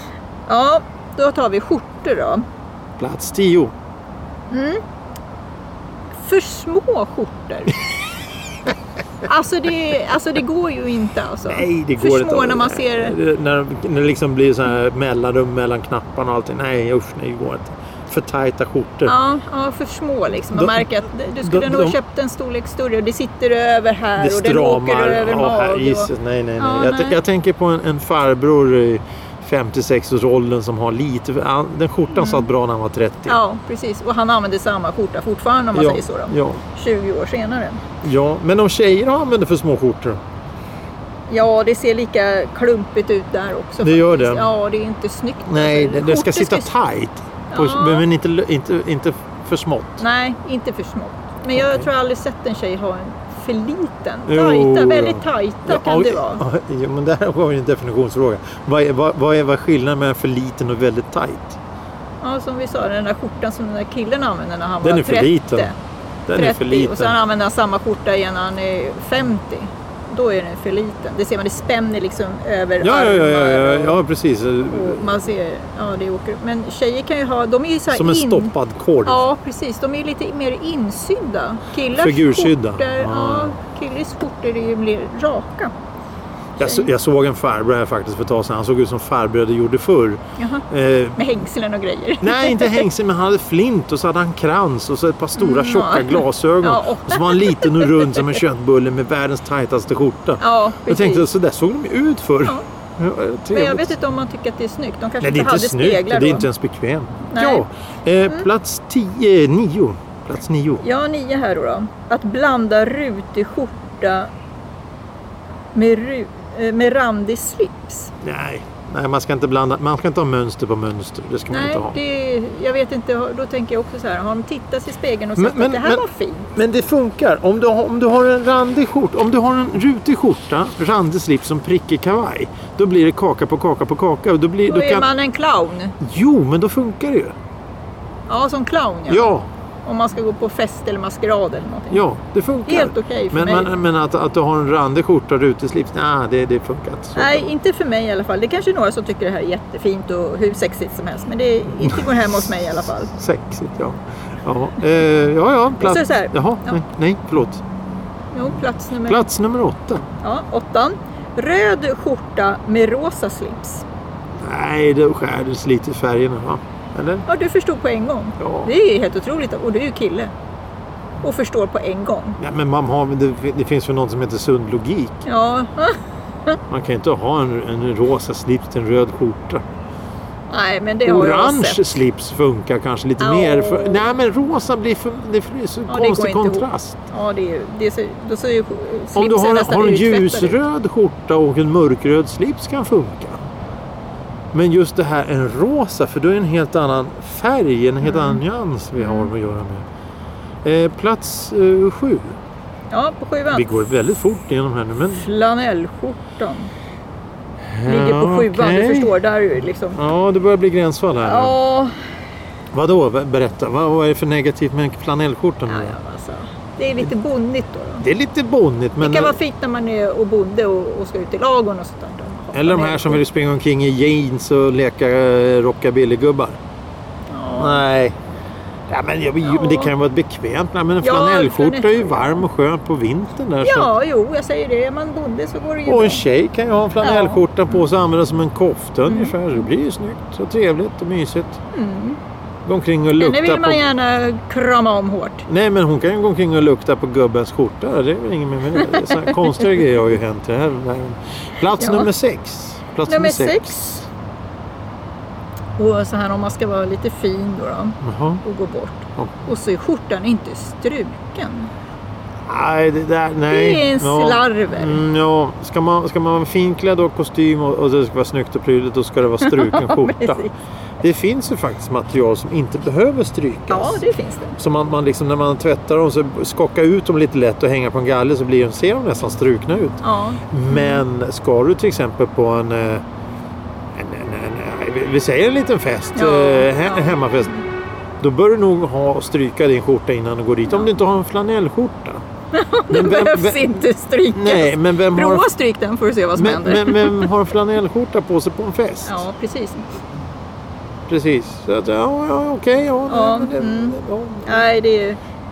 Ja, då tar vi skjortor då. Plats 10. För små skjortor. Alltså det, alltså det går ju inte alltså. Nej, det för går små inte. när man ser... Nej, När, när det liksom blir så här mellanrum mellan knapparna och allting. Nej, usch, nej, det går inte. För tajta skjortor. Ja, ja, för små liksom. Man De- märker att du skulle de- nog de- köpt en storlek större. Det sitter över här det och den åker stramar. över Ja, mage. herre och- Jesus, nej, nej, nej. Ja, jag, t- nej. jag tänker på en, en farbror i 56-årsåldern som har lite... han- Den skjortan satt bra när han var 30. Mm. Ja, precis. Och han använder samma skjorta fortfarande om man ja, säger så. Då. ja, 20 år senare. ja, men om tjejer använder för små skjortor? Ja, det ser lika klumpigt ut där också. Det gör faktiskt. det. Ja, det är inte snyggt. Nej, Alltså, det, det ska skjortor sitta tajt. På, Ja. Men inte, lö- inte, inte för smått. Nej, inte för smått. Men jag Okej. tror jag aldrig sett en tjej ha en för liten. Jo, Tajta, då. väldigt tajta kan det vara. ja, ja, men det här var ju en definitionsfråga. Vad är, vad, vad är, vad är skillnaden mellan för liten och väldigt tajt? Ja, som vi sa, den där skjortan som den där killen använde när han Den var är för 30. liten. Den 30. är för liten. Och sen använder han samma skjorta igen när han är 50. Då är den för liten. Det ser man, det spänner liksom över ja, ja, ja, ja, ja, armar och- ja, precis. och man ser, ja det åker. Men tjejer kan ju ha, de är ju så här Som en in... stoppad korv. Ja, precis. De är lite mer insydda. Killars Figursydda. skjortor, ja, Ja. killars skjortor är ju mer raka. Jag, så, jag såg en farbror här faktiskt för ett tag sedan. Han såg ut som farbröder gjorde förr. Jaha. Eh, Med hängslen och grejer. nej, inte hängsel, men han hade flint och så hade han krans och så ett par stora tjocka Mm, ja. glasögon. Ja. Och så var han liten och rund som en köttbulle med världens tajtaste skjorta. Ja, jag precis. tänkte, så där såg de ju ut förr. Ja. Ja, Men jag trevligt. vet inte om man tycker att det är snyggt. De kanske Nej, det är inte inte hade snyggt. Det speglar är då. inte ens bekvämt. Nej. Mm. Ja, eh, plats 10, 9. Plats 9. Ja, nio här då, då. Att blanda rutig skjorta med, ru... eh, med randig slips. Nej, Nej, man ska inte blanda. Man ska inte ha mönster på mönster. Det ska man Nej, inte ha. det, jag vet inte. Då tänker jag också så här, har de tittat sig i spegeln och Men- sagt men- att det här men- var fint? Men det funkar. Om du, har- om du har en randig skjorta, om du har en rutig skjorta, randig slips som prickig kavaj. Då blir det kaka på kaka på kaka. Och då blir, Då då är kan... man en clown. Jo, men då funkar det ju. Ja, som clown ja. Ja, Om man ska gå på fest eller maskerad eller någonting. ja det funkar. Helt okej för men mig. men, men att, att du har en randig skjorta och rutig slips, nej, det, det funkar inte. Så. Nej, inte för mig i alla fall. Det kanske är några som tycker det här är jättefint och hur sexigt som helst. Men det är inte går hem hos mig i alla fall. Sexigt, ja. Ja, eh, ja, ja. så är det så här. Jaha, Ja. nej, nej, förlåt. Jo, plats nummer Plats nummer åtta. Ja, åttan. Röd skjorta med rosa slips. Nej, det skärdes lite i färgerna, va? Eller? Ja, du förstod på en gång. Ja. Det är ju helt otroligt. Och du är ju kille. Och förstår på en gång. Ja, men man har, det, det finns ju något som heter sund logik. Ja, Man kan ju inte ha en, en rosa slips till en röd skjorta. nej men det har jag Orange sett. slips funkar kanske lite Ja. mer. För, nej, men rosa blir för, det är så går konstig inte ihop. kontrast. Ja, det är ju, det ser, då ser ju slipsen Om du har, en- nästan har en uttvättad ut. ljusröd skjorta och en mörkröd slips kan funka. Men just det här en rosa, för då är det en helt annan färg, en helt Mm. annan nyans vi har att göra med. Eh, plats eh, sju. Ja, på sjuan. Vi går väldigt fort igenom här nu. Men... Flanellskjortan. Ligger på Ja, sjuan, du okej. förstår. Där är ju liksom... Ja, det börjar bli gränsfall här. nu. Ja, Vadå? Berätta. Vad vad är det för negativt med flanellskjortan? ja, ja alltså. Det är lite bonnigt då. då. Det är lite bonnigt. Men... Det kan vara fint när man är och bonde och, och ska ut i lagorn och sånt där. då. Eller de här som vill springa omkring i jeans och leka eh, rockabillygubbar. Ja. Nej. Ja, men, jag, men det kan ju vara bekvämt. Nej, men en Ja, flanellskjorta är ju flanell- varm och skön på vintern. Där, så- ja, jo, jag säger det. Är man bonde så går det ju Och bra. en tjej kan ju ha en flanellskjorta på sig och använda som en kofta ungefär. Så det blir ju snyggt och trevligt och mysigt. Mm. Gå omkring och Henne lukta vill man på... gärna krama om hårt. Nej, men hon kan ju gå omkring och lukta på gubbens skjorta. Det är väl inget mer med det. det. är så här Konstiga grejer har ju hänt. Det här, det här. Plats Ja. nummer sex. Plats Nummer sex. Och så här om man ska vara lite fin då, då Jaha. och gå bort. Ja. Och så är skjortan inte struken. Nej, det där, nej. Det är en Ja. slarver. Mm, ja, ska man, ska man vara finklädd och kostym och, och det ska vara snyggt och prydligt då ska det vara struken skjorta. precis. det finns ju faktiskt material som inte behöver strykas. Ja, det finns det. Så man, man liksom, när man tvättar dem så skaka ut dem lite lätt och hänga på en galler så blir de, ser de nästan strukna ut. Ja, Men ska du till exempel på en, eh, en, en, en, en vi- vi säger en liten fest, Ja, eh, he, ja. hemmafest. Då bör du nog ha stryka din skjorta innan du går dit. Om du inte har en flanellskjorta. Men vem- behövs vem- inte strykas. Nej, men vem har, Prova stryk den får du se vad som men, händer. men, men har en flanellskjorta på sig på en fest? Ja, precis. Precis. Så att, ja, ja, okej. Ja, nej, Ja, men det- mm. ja. Nej, det är...